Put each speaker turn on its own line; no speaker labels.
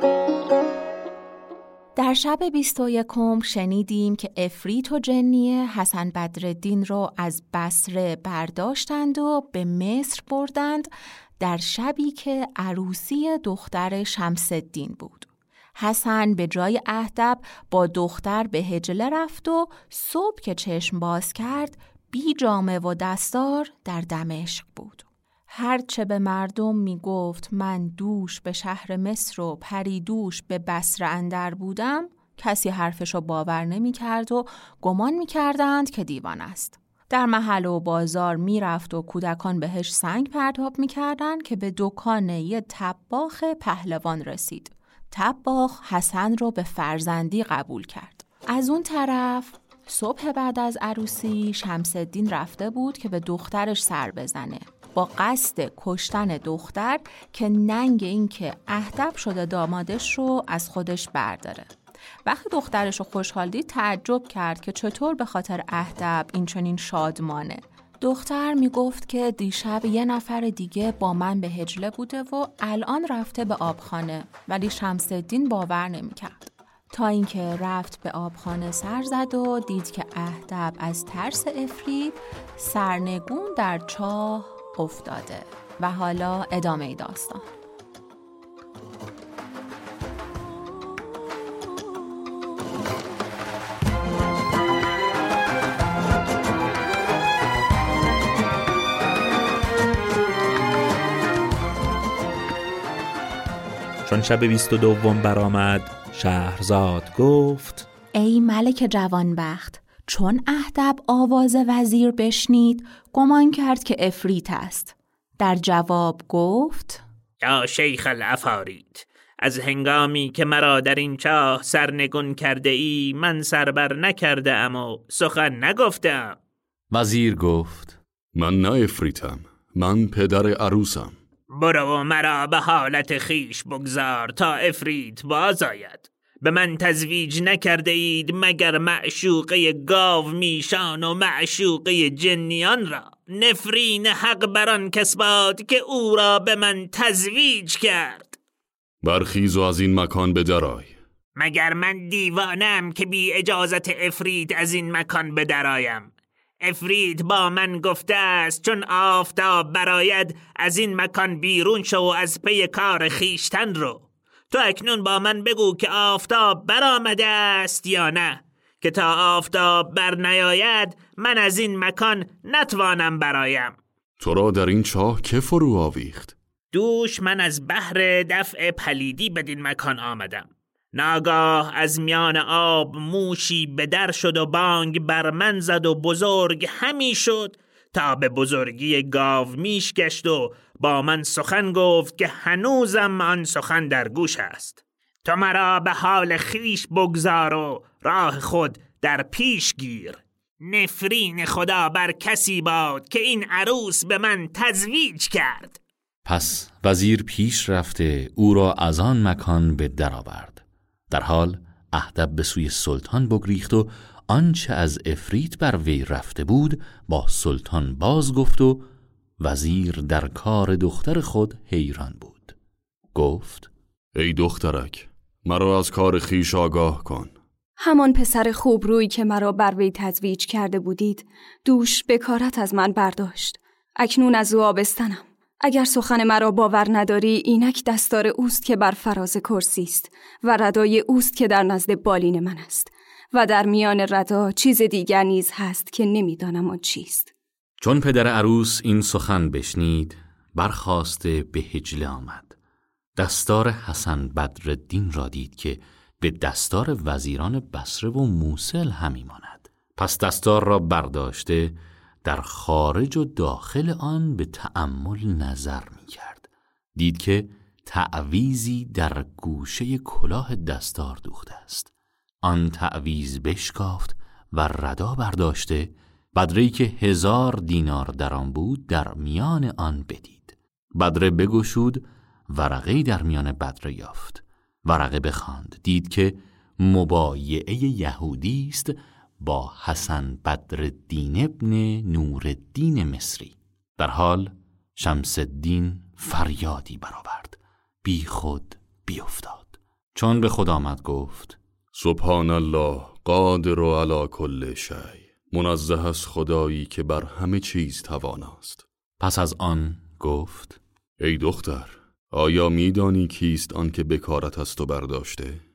در شب 21 شنیدیم که افریت و جنیه حسن بدردین رو از بسره برداشتند و به مصر بردند در شبی که عروسی دختر شمسدین بود. حسن به جای اهدب با دختر به هجله رفت و صبح که چشم باز کرد بی جامه و دستار در دمشق بود. هرچه به مردم می گفت من دوش به شهر مصر و پریدوش به بسر اندر بودم کسی حرفشو باور نمی کرد و گمان می کردند که دیوان است. در محل و بازار می‌رفت و کودکان بهش سنگ پرتاب می‌کردند که به دکان یه تباخ پهلوان رسید. تباخ حسن رو به فرزندی قبول کرد. از اون طرف صبح بعد از عروسی شمسدین رفته بود که به دخترش سر بزنه. با قصد کشتن دختر که ننگ این که اهدب شده دامادش رو از خودش برداره وقتی دخترش رو خوشحال دید تعجب کرد که چطور به خاطر اهدب این چنین شادمانه دختر می گفت که دیشب یه نفر دیگه با من به هجله بوده و الان رفته به آبخانه ولی شمسدین باور نمی کرد. تا اینکه رفت به آبخانه سر زد و دید که اهدب از ترس افرید سرنگون در چاه افتاده و حالا ادامه داستان
چون شب بیست و دوم برآمد شهرزاد گفت
ای ملک جوانبخت چون اهدب آواز وزیر بشنید گمان کرد که افریت است. در جواب گفت
یا شیخ الافارید از هنگامی که مرا در این چاه سرنگون کرده ای من سربر نکرده ام و سخن نگفتم.
وزیر گفت
من نه افریتم من پدر عروسم.
برو مرا به حالت خیش بگذار تا افرید باز آید به من تزویج نکرده اید مگر معشوقه گاو میشان و معشوقه جنیان را. نفرین حق بران کس باد که او را به من تزویج کرد.
برخیز و از این مکان بدرای.
مگر من دیوانم که بی اجازت افرید از این مکان بدرایم؟ افرید با من گفته است چون آفتاب براید از این مکان بیرون شو و از پی کار خیشتن رو. تو اکنون با من بگو که آفتاب برآمده است یا نه. که تا آفتاب بر نیاید من از این مکان نتوانم برایم.
تو را در این چاه که فرو آویخت؟
دوش من از بحر دفع پلیدی بدین مکان آمدم. ناگاه از میان آب موشی به در شد و بانگ بر من زد و بزرگ همی شد تا به بزرگی گاو میش گشت و با من سخن گفت که هنوزم آن سخن در گوش است. تو مرا به حال خیش بگذار و راه خود در پیش گیر. نفرین خدا بر کسی باد که این عروس به من تزویج کرد.
پس وزیر پیش رفته او را از آن مکان به در آورد. در حال اهدب به سوی سلطان بگریخت و آنچه از افریت بر وی رفته بود با سلطان باز گفت و وزیر در کار دختر خود حیران بود. گفت
ای دخترک مرا از کار خیش آگاه کن.
همان پسر خوب روی که مرا بر وی تزویج کرده بودید دوش بکارت از من برداشت. اکنون از او آبستنم. اگر سخن مرا باور نداری اینک دستار اوست که بر فراز کرسی است و ردای اوست که در نزد بالین من است و در میان ردا چیز دیگر نیز هست که نمی‌دانم آن چیست.
چون پدر عروس این سخن بشنید برخواسته به هجله آمد. دستار حسن بدرالدین را دید که به دستار وزیران بسره و موسل همی ماند. پس دستار را برداشته در خارج و داخل آن به تأمل نظر می کرد دید که تعویزی در گوشه کلاه دستار دوخته است. آن تعویز بشکافت و ردا برداشته بدری که هزار دینار در آن بود در میان آن بدید. بدره بگشود ورقه در میان بدره یافت. ورقه بخواند. دید که مبایعه یهودی است با حسن بدرالدین ابن نورالدین مصری. در حال شمس الدین فریادی برآورد. بی خود بیافتاد. چون به خود آمد گفت
سبحان الله قادر و علا کل شی. منزه از خدایی که بر همه چیز تواناست.
پس از آن گفت
ای دختر آیا میدانی کیست آن که بکارت از تو برداشته؟